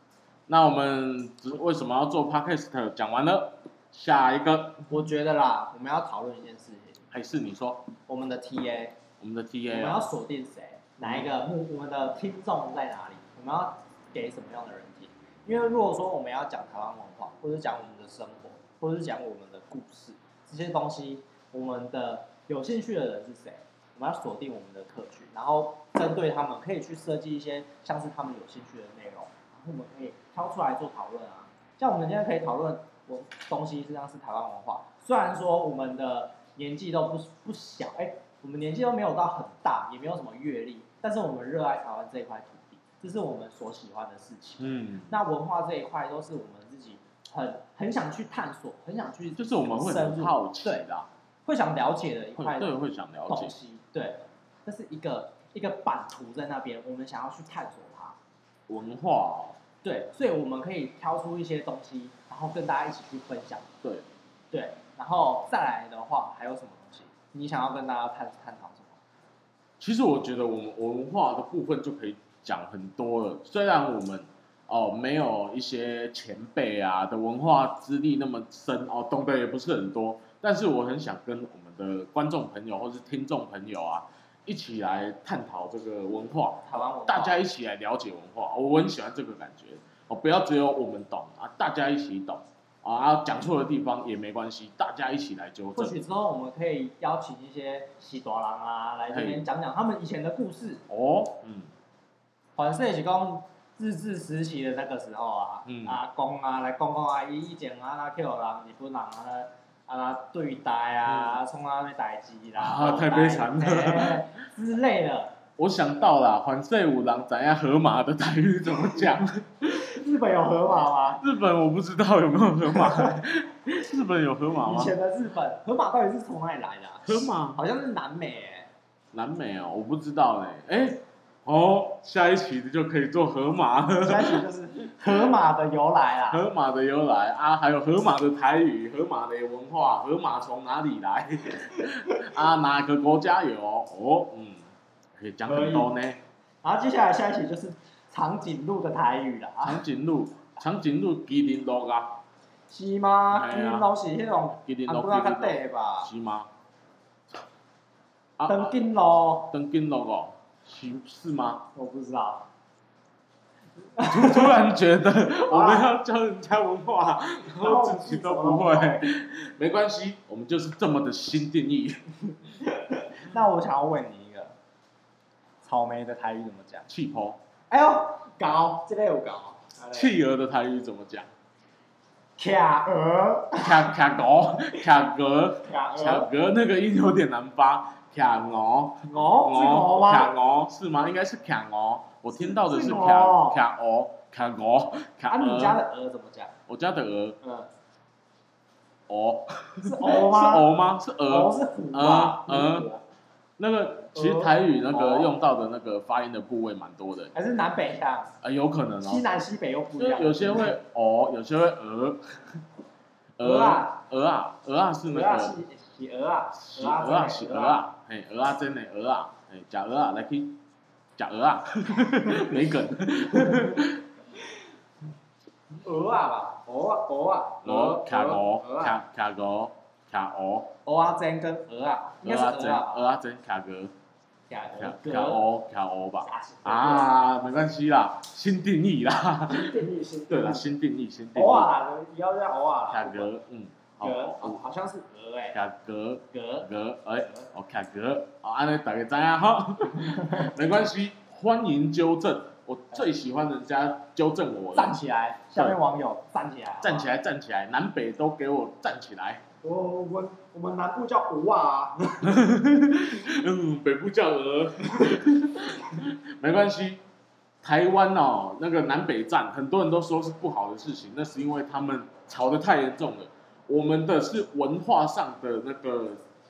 那我们只为什么要做 podcast 讲完了，下一个我觉得啦，我们要讨论一件事情，还是你说我们的 TA，我们的我 TA 们要啊，嗯锁定谁，哪一个目，我们的听众在哪里，我们要给什么样的人听？因为如果说我们要讲台湾文化，或者讲我们的生活，或者是讲我们的故事，这些东西，我们的有兴趣的人是谁？我们要锁定我们的客群，然后针对他们，可以去设计一些像是他们有兴趣的内容，然后我们可以挑出来做讨论啊。像我们今天可以讨论我东西，实际上是台湾文化。虽然说我们的年纪都不不小，哎、我们年纪都没有到很大，也没有什么阅历，但是我们热爱台湾这一块土地，这是我们所喜欢的事情。嗯，那文化这一块都是我们自己很很想去探索，很想去就是我们会很好奇深入啦，会想了解的一块会对会想了东解，西。对，这是一个一个版图在那边，我们想要去探索它。文化哦、对，所以我们可以挑出一些东西，然后跟大家一起去分享。对，对，然后再来的话，还有什么东西你想要跟大家探探讨什么？其实我觉得我们文化的部分就可以讲很多了，虽然我们哦没有一些前辈啊的文化资历那么深哦，懂得也不是很多，但是我很想跟我们的观众朋友或是听众朋友啊一起来探讨这个文化，台湾文化，大家一起来了解文化，哦我很喜欢这个感觉哦，不要只有我们懂啊，大家一起懂啊啊，讲错的地方也没关系，大家一起来纠或正许之后我们可以邀请一些喜多郎啊来这边讲讲他们以前的故事。哦，嗯，反正是讲日治时期的那个时候啊，嗯阿公啊来讲讲啊，伊以前啊那去互人日本人啊那啊那对待啊，创啊咩代志啦，嗯啊太悲惨了嘿之类的。我想到了，环岁五郎斩下河马的台语怎么讲？日本有河马吗？日本我不知道有没有河马，日本有河马以吗？前的日本河马到底是从哪里来的啊、河马好像是南美诶、南美哦，我不知道嘞。哎、哦，下一期就可以做河马， 下一题就是河马的由来啦。河马的由来啊，还有河马的台语、河马的文化、河马从哪里来 啊，哪个国家有？哦，嗯，可以讲很多呢。然后接下来下一题就是长颈鹿的台语了啊，长颈鹿，长颈鹿麒麟鹿啊，是吗？哎因呀为拢是迄种麒麟鹿，红骨较麒麟短的吧鹿，，是吗？啊长颈鹿登金龙哦，是是吗？我不知道。突 突然觉得我们要教人家文化，然后自己都不会，哎没关系，我们就是这么的新定义，那我想要问你一个，草莓的台语怎么讲？气泡，哎呦，搞，这个有搞。企鹅的台语怎么讲？卡鹅，卡卡狗，卡格，卡卡鹅，格那个音有点难发，卡鹅，鹅是鹅卡吗？哦鹅是吗？应该是卡鹅，我听到的是是卡鹅卡鹅，卡鹅，啊，卡你家鹅，的鹅怎么讲？我家的鹅，嗯，鹅是是鹅吗？鹅吗？是鹅鹅，是虎吧？鹅虎啊那个其实台语那个用到的那个发音的部位蛮多的，还是南北向？啊、有可能西哦，南西北又不就一样。有些会哦，有些会鹅，鹅鹅啊，鹅啊，鹅啊是那鹅啊，个洗洗鹅啊，是鹅啊是真的鹅，啊，嘿鹅啊真的鹅啊，嘿假鹅啊来去假鹅啊， 没梗，鹅啊吧，鹅啊鹅啊，鹅卡鹅鹅啊，卡卡鹅卡鹅，鹅啊煎跟鹅啊，应鹅该啊是鹅真啊吧，哦鹅啊真卡鹅假卡鹅，卡鹅卡鹅吧，鹅，啊没关系啦，新定义啦， 定义是，对啦新定义新定义鹅，啊，你要叫鹅啊，卡鹅嗯好鹅，好哦好像是鹅哎，卡格鹅，格，哎，哦卡格，好，安尼大家知影哈，没关系，欢迎纠正，我最喜欢人家纠正我站了，起来，下面网友站起来，站起，来，站起来，南北都给我站起来，我我们我们南部叫五啊， 嗯，北部叫鹅， 没关系。台湾哦，那个南北战，很多人都说是不好的事情，那是因为他们吵得太严重了。我们的是文化上的那个